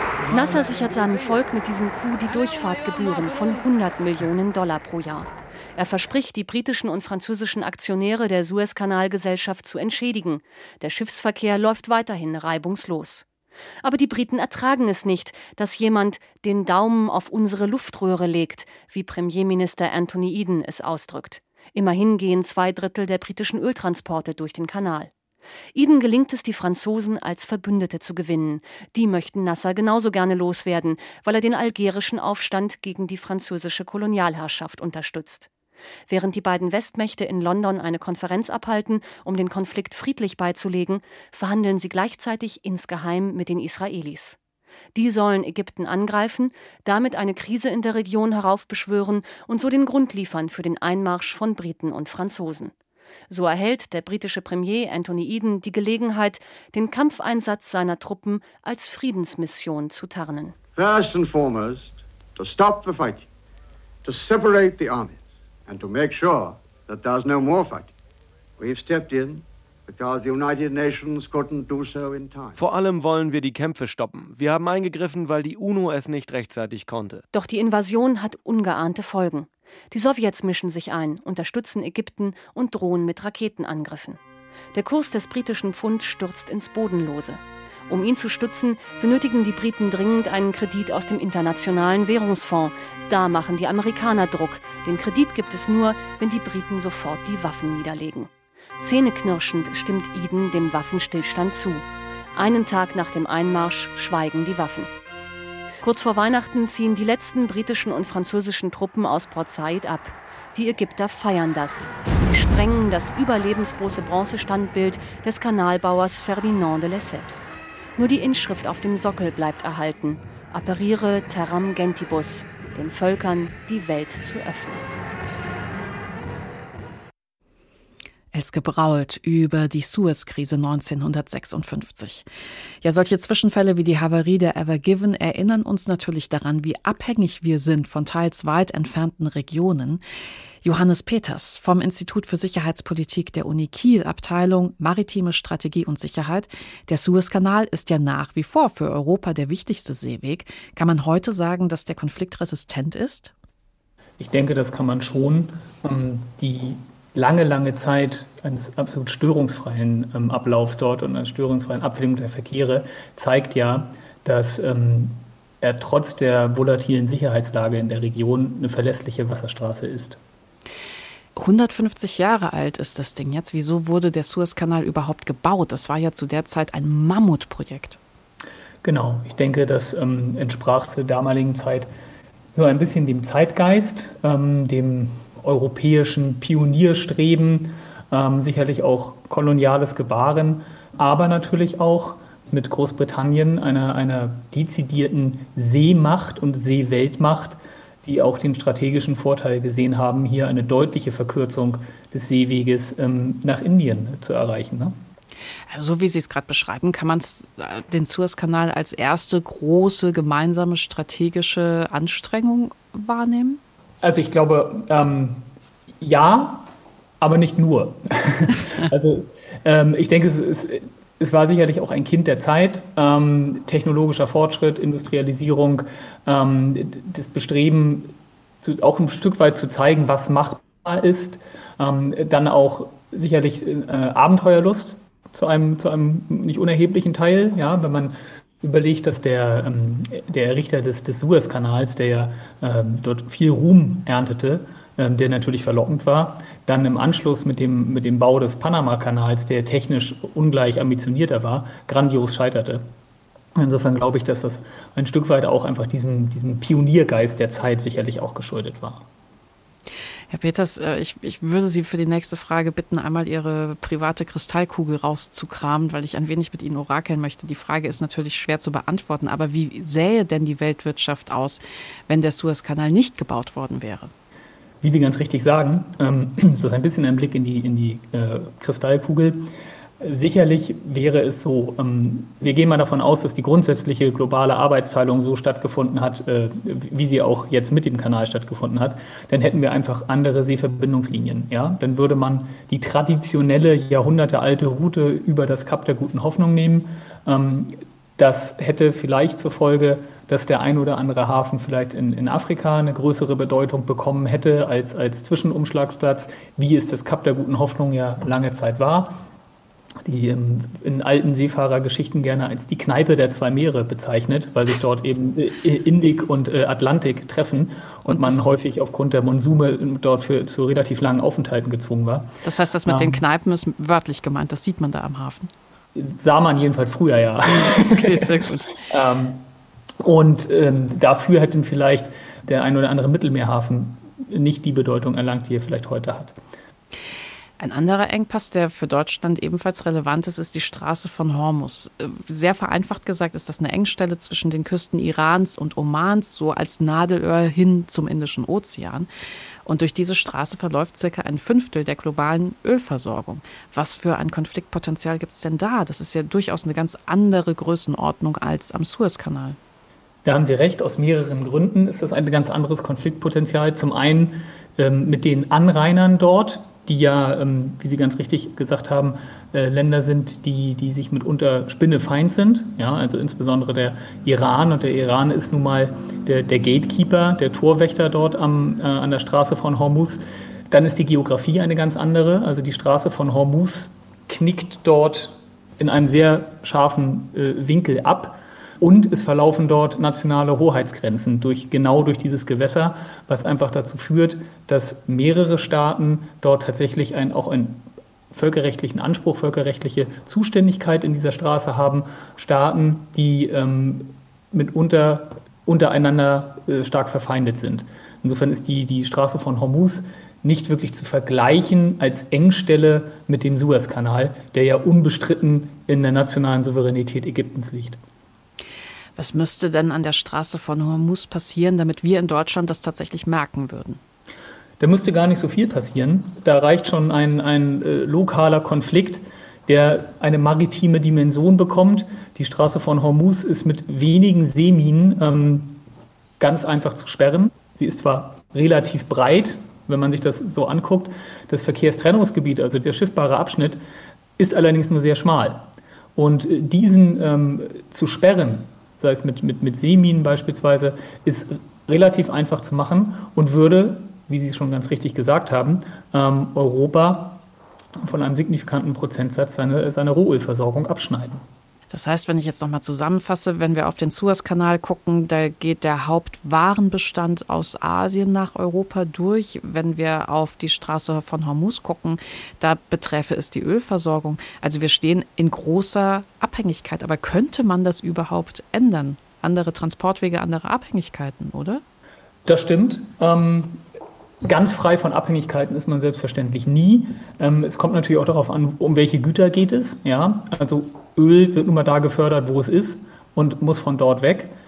Nasser sichert seinem Volk mit diesem Coup die Durchfahrtgebühren von 100 Millionen Dollar pro Jahr. Er verspricht, die britischen und französischen Aktionäre der Suezkanalgesellschaft zu entschädigen. Der Schiffsverkehr läuft weiterhin reibungslos. Aber die Briten ertragen es nicht, dass jemand den Daumen auf unsere Luftröhre legt, wie Premierminister Anthony Eden es ausdrückt. Immerhin gehen zwei Drittel der britischen Öltransporte durch den Kanal. Ihnen gelingt es, die Franzosen als Verbündete zu gewinnen. Die möchten Nasser genauso gerne loswerden, weil er den algerischen Aufstand gegen die französische Kolonialherrschaft unterstützt. Während die beiden Westmächte in London eine Konferenz abhalten, um den Konflikt friedlich beizulegen, verhandeln sie gleichzeitig insgeheim mit den Israelis. Die sollen Ägypten angreifen, damit eine Krise in der Region heraufbeschwören und so den Grund liefern für den Einmarsch von Briten und Franzosen. So erhält der britische Premier Anthony Eden die Gelegenheit, den Kampfeinsatz seiner Truppen als Friedensmission zu tarnen. First and foremost, to stop the fighting, to separate the armies and to make sure that there's no more fighting. We've stepped in vor allem wollen wir die Kämpfe stoppen. Wir haben eingegriffen, weil die UNO es nicht rechtzeitig konnte. Doch die Invasion hat ungeahnte Folgen. Die Sowjets mischen sich ein, unterstützen Ägypten und drohen mit Raketenangriffen. Der Kurs des britischen Pfund stürzt ins Bodenlose. Um ihn zu stützen, benötigen die Briten dringend einen Kredit aus dem Internationalen Währungsfonds. Da machen die Amerikaner Druck. Den Kredit gibt es nur, wenn die Briten sofort die Waffen niederlegen. Zähneknirschend stimmt Eden dem Waffenstillstand zu. Einen Tag nach dem Einmarsch schweigen die Waffen. Kurz vor Weihnachten ziehen die letzten britischen und französischen Truppen aus Port Said ab. Die Ägypter feiern das. Sie sprengen das überlebensgroße Bronzestandbild des Kanalbauers Ferdinand de Lesseps. Nur die Inschrift auf dem Sockel bleibt erhalten. Appariere terram gentibus, den Völkern die Welt zu öffnen. Elske Brault über die Suez-Krise 1956. Ja, solche Zwischenfälle wie die Havarie der Ever Given erinnern uns natürlich daran, wie abhängig wir sind von teils weit entfernten Regionen. Johannes Peters vom Institut für Sicherheitspolitik der Uni Kiel, Abteilung Maritime Strategie und Sicherheit. Der Suezkanal ist ja nach wie vor für Europa der wichtigste Seeweg. Kann man heute sagen, dass der Konflikt resistent ist? Ich denke, das kann man schon. Ähm, die lange, lange Zeit eines absolut störungsfreien ähm, Ablaufs dort und einer störungsfreien Abwicklung der Verkehre zeigt ja, dass ähm, er trotz der volatilen Sicherheitslage in der Region eine verlässliche Wasserstraße ist. 150 Jahre alt ist das Ding jetzt. Wieso wurde der Suezkanal überhaupt gebaut? Das war ja zu der Zeit ein Mammutprojekt. Genau, ich denke, das ähm, entsprach zur damaligen Zeit so ein bisschen dem Zeitgeist, ähm, dem europäischen Pionierstreben, ähm, sicherlich auch koloniales Gebaren, aber natürlich auch mit Großbritannien, einer, einer dezidierten Seemacht und Seeweltmacht, die auch den strategischen Vorteil gesehen haben, hier eine deutliche Verkürzung des Seeweges ähm, nach Indien zu erreichen. Ne? Also so wie Sie es gerade beschreiben, kann man äh, den Suezkanal als erste große gemeinsame strategische Anstrengung wahrnehmen? Also ich glaube, ähm, ja, aber nicht nur. also ähm, ich denke, es, es, es, war sicherlich auch ein Kind der Zeit. Ähm, technologischer Fortschritt, Industrialisierung, ähm, das Bestreben, zu, auch ein Stück weit zu zeigen, was machbar ist. Ähm, dann auch sicherlich äh, Abenteuerlust zu einem, zu einem nicht unerheblichen Teil, ja, wenn man überlegt, dass der, ähm, der Errichter des, des Suezkanals, der ja ähm, dort viel Ruhm erntete, ähm, der natürlich verlockend war, dann im Anschluss mit dem, mit dem Bau des Panama-Kanals, der technisch ungleich ambitionierter war, grandios scheiterte. Insofern glaube ich, dass das ein Stück weit auch einfach diesem, diesem Pioniergeist der Zeit sicherlich auch geschuldet war. Herr Peters, äh, ich, ich würde Sie für die nächste Frage bitten, einmal Ihre private Kristallkugel rauszukramen, weil ich ein wenig mit Ihnen orakeln möchte. Die Frage ist natürlich schwer zu beantworten, aber wie sähe denn die Weltwirtschaft aus, wenn der Suezkanal nicht gebaut worden wäre? Wie Sie ganz richtig sagen, ähm, das ist ein bisschen ein Blick in die, in die äh, Kristallkugel. Sicherlich wäre es so, ähm, wir gehen mal davon aus, dass die grundsätzliche globale Arbeitsteilung so stattgefunden hat, äh, wie sie auch jetzt mit dem Kanal stattgefunden hat, dann hätten wir einfach andere Seeverbindungslinien. Ja? Dann würde man die traditionelle, jahrhundertealte Route über das Kap der Guten Hoffnung nehmen. Ähm, das hätte vielleicht zur Folge, dass der ein oder andere Hafen vielleicht in, in Afrika eine größere Bedeutung bekommen hätte als, als Zwischenumschlagsplatz, wie es das Kap der Guten Hoffnung ja lange Zeit war die in alten Seefahrergeschichten gerne als die Kneipe der zwei Meere bezeichnet, weil sich dort eben äh, Indik und äh, Atlantik treffen und, und man häufig aufgrund der Monsume dort für, zu relativ langen Aufenthalten gezwungen war. Das heißt, das mit ähm, den Kneipen ist wörtlich gemeint, das sieht man da am Hafen. Sah man jedenfalls früher, ja. Okay, sehr gut. ähm, und ähm, dafür hätten vielleicht der ein oder andere Mittelmeerhafen nicht die Bedeutung erlangt, die er vielleicht heute hat. Ein anderer Engpass, der für Deutschland ebenfalls relevant ist, ist die Straße von Hormus. Äh, sehr vereinfacht gesagt ist das eine Engstelle zwischen den Küsten Irans und Omans, so als Nadelöhr hin zum Indischen Ozean. Und durch diese Straße verläuft circa ein Fünftel der globalen Ölversorgung. Was für ein Konfliktpotenzial gibt es denn da? Das ist ja durchaus eine ganz andere Größenordnung als am Suezkanal. Da haben Sie recht, aus mehreren Gründen ist das ein ganz anderes Konfliktpotenzial. Zum einen ähm, mit den Anrainern dort, die ja, ähm, wie Sie ganz richtig gesagt haben, äh, Länder sind, die, die sich mitunter spinnefeind sind. Ja, also insbesondere der Iran. Und der Iran ist nun mal der, der Gatekeeper, der Torwächter dort am, äh, an der Straße von Hormuz. Dann ist die Geografie eine ganz andere. Also die Straße von Hormuz knickt dort in einem sehr scharfen äh, Winkel ab. Und es verlaufen dort nationale Hoheitsgrenzen durch, genau durch dieses Gewässer, was einfach dazu führt, dass mehrere Staaten dort tatsächlich ein, auch einen völkerrechtlichen Anspruch, völkerrechtliche Zuständigkeit in dieser Straße haben. Staaten, die ähm, mitunter untereinander äh, stark verfeindet sind. Insofern ist die, die Straße von Hormuz nicht wirklich zu vergleichen als Engstelle mit dem Suezkanal, der ja unbestritten in der nationalen Souveränität Ägyptens liegt. Was müsste denn an der Straße von Hormuz passieren, damit wir in Deutschland das tatsächlich merken würden? Da müsste gar nicht so viel passieren. Da reicht schon ein, ein äh, lokaler Konflikt, der eine maritime Dimension bekommt. Die Straße von Hormuz ist mit wenigen Seeminen ähm, ganz einfach zu sperren. Sie ist zwar relativ breit, wenn man sich das so anguckt. Das Verkehrstrennungsgebiet, also der schiffbare Abschnitt, ist allerdings nur sehr schmal. Und äh, diesen ähm, zu sperren, sei es mit, mit, mit Seeminen beispielsweise, ist relativ einfach zu machen und würde, wie Sie schon ganz richtig gesagt haben, ähm, Europa von einem signifikanten Prozentsatz seine, seine Rohölversorgung abschneiden. Das heißt, wenn ich jetzt nochmal zusammenfasse, wenn wir auf den Suezkanal gucken, da geht der Hauptwarenbestand aus Asien nach Europa durch. Wenn wir auf die Straße von Hormuz gucken, da beträfe es die Ölversorgung. Also wir stehen in großer Abhängigkeit. Aber könnte man das überhaupt ändern? Andere Transportwege, andere Abhängigkeiten, oder? Das stimmt. Ähm, Ganz frei von Abhängigkeiten ist man selbstverständlich nie. Ähm, es kommt natürlich auch darauf an, um welche Güter geht es. Ja? Also Öl wird nun mal da gefördert, wo es ist und muss von dort weg.